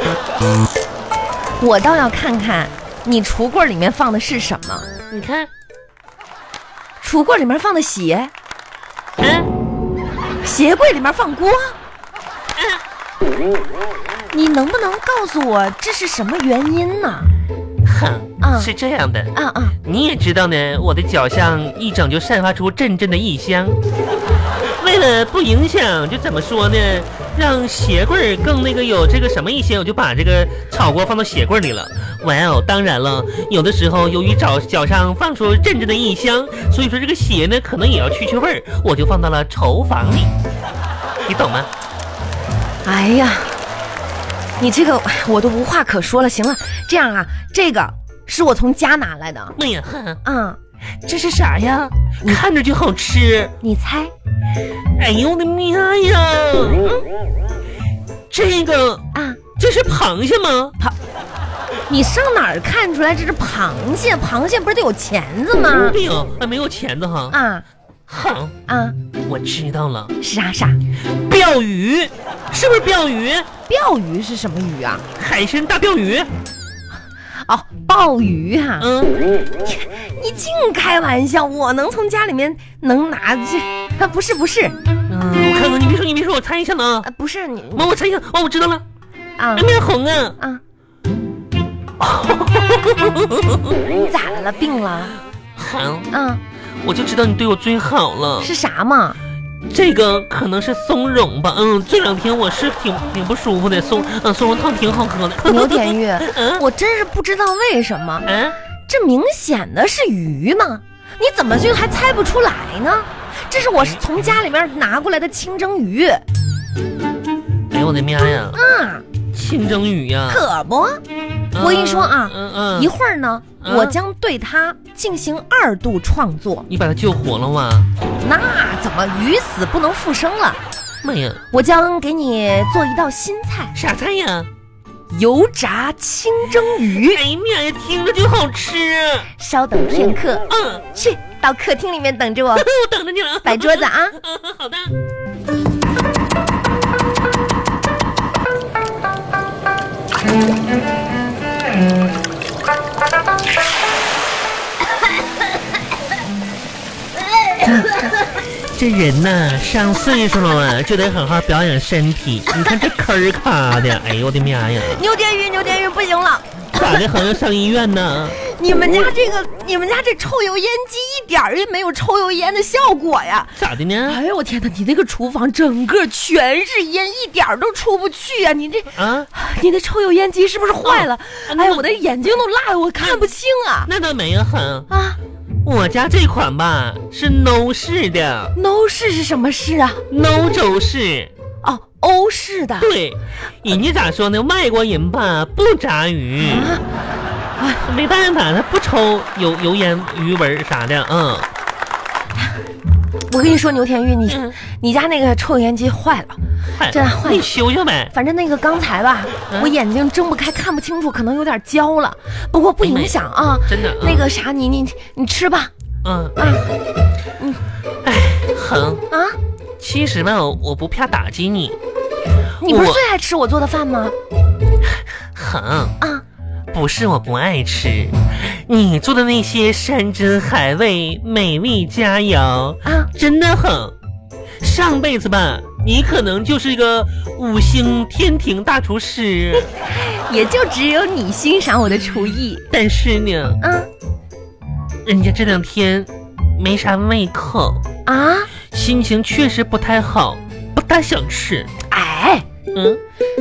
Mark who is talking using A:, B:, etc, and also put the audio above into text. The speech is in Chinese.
A: 我倒要看看你橱柜里面放的是什么。
B: 你看，
A: 橱柜里面放的鞋，
B: 哎，
A: 鞋柜里面放锅。你能不能告诉我这是什么原因呢？
B: 哼，
A: 啊
B: 是这样的，
A: 啊啊！
B: 你也知道呢，我的脚上一整就散发出阵阵的异香。为了不影响，就怎么说呢，让鞋柜儿更那个有这个什么一些，我就把这个炒锅放到鞋柜里了。哇哦，当然了，有的时候由于脚脚上放出阵阵的异香，所以说这个鞋呢可能也要去去味儿，我就放到了厨房里，你懂吗？
A: 哎呀，你这个哎我都无话可说了。行了，这样啊，这个是我从家拿来的。
B: 哎呀，哼
A: 啊、嗯，
B: 这是啥呀？看着就好吃。
A: 你猜，
B: 哎呦我的妈呀！嗯这个
A: 啊，
B: 这是螃蟹吗？
A: 你上哪儿看出来这是螃蟹？螃蟹不是得有钳子吗？
B: 没有，还没有钳子哈。
A: 啊
B: 好，
A: 啊，
B: 我知道了，
A: 是啥啥？
B: 鳔鱼，是不是鳔鱼？
A: 鲍鱼是什么鱼啊？
B: 海参大鳔鱼？
A: 哦，鲍鱼哈、
B: 嗯，
A: 你净开玩笑，我能从家里面能拿这？啊，不是不是，嗯
B: 我看看，你别说，你别说，我猜一下了啊
A: 啊，。不是你
B: 妈，我猜一下，哦，我知道了，
A: 啊
B: 哎面红啊。
A: 啊，你 咋的了？病了？
B: 好，
A: 啊，
B: 我就知道你对我最好了。
A: 是啥 嘛？
B: 这个可能是松茸吧，嗯，这两天我是挺挺不舒服的，松嗯松茸汤挺好喝的。
A: 牛田玉，
B: 嗯
A: 我真是不知道为什 么，
B: 嗯，
A: 这明显的是鱼嘛，你怎么就还猜不出来呢？这是我是从家里面拿过来的清蒸鱼，
B: 哎呦我的妈呀，
A: 啊，
B: 清蒸鱼呀！
A: 可不，
B: 嗯
A: 我跟你说啊
B: 嗯嗯，
A: 一会儿呢，
B: 嗯
A: 我将对它进行二度创作。
B: 你把它救活了吗？
A: 那怎么鱼死不能复生了？
B: 妈呀，
A: 我将给你做一道新菜
B: 啥菜呀？
A: ——油炸清蒸鱼。
B: 哎呀妈呀，听着就好吃。
A: 稍等片刻，
B: 嗯，
A: 去到客厅里面等 着我，
B: 我等着你了。
A: 摆桌子啊！
B: 嗯，好的。这人呐，上岁数了啊，就得好好保养身体。你看这坑儿卡的，哎呦我的妈呀，
A: 牛田玉，牛田玉，不行了，
B: 咋的，好像上医院呢？
A: 你们家这个，你们家这抽油烟机一点儿也没有抽油烟的效果呀！
B: 咋的呢？
A: 哎呦我天哪，你那个厨房整个全是烟，一点儿都出不去呀、你这，
B: 啊，
A: 你的抽油烟机是不是坏了？
B: 那
A: 哎呀，我的眼睛都辣，我看不清啊！
B: 那倒没有很，
A: 啊
B: 我家这款吧是 no 式的
A: ，no 式是什么式啊？
B: ，no 轴式。
A: 哦，欧式的。
B: 对，人家咋说呢？外国人吧不炸鱼，没办法，他不抽油油烟鱼纹儿啥的，嗯，
A: 我跟你说，牛田玉，你、
B: 嗯
A: 你家那个抽油烟机坏了，
B: 嗨
A: 这换
B: 你修修呗。
A: 反正那个刚才吧，
B: 嗯
A: 我眼睛睁不开，看不清楚，可能有点焦了，不过不影响啊。
B: 真的，嗯
A: 那，个啥，你你你吃吧
B: 嗯，
A: 啊
B: 哎，哼，
A: 啊！
B: 其实吧，我我不怕打击你，
A: 你不是
B: 我
A: 最爱吃我做的饭吗？
B: 哼，
A: 啊，
B: 不是我不爱吃，你做的那些山珍海味、美味佳肴
A: 啊，
B: 真的很。上辈子吧，你可能就是个五星天庭大 厨师，
A: 也就只有你欣赏我的厨艺
B: 但是呢，
A: 啊
B: 人家这两天没啥胃口，
A: 啊！
B: 心情确实不太好，不大想吃。
A: 哎，
B: 嗯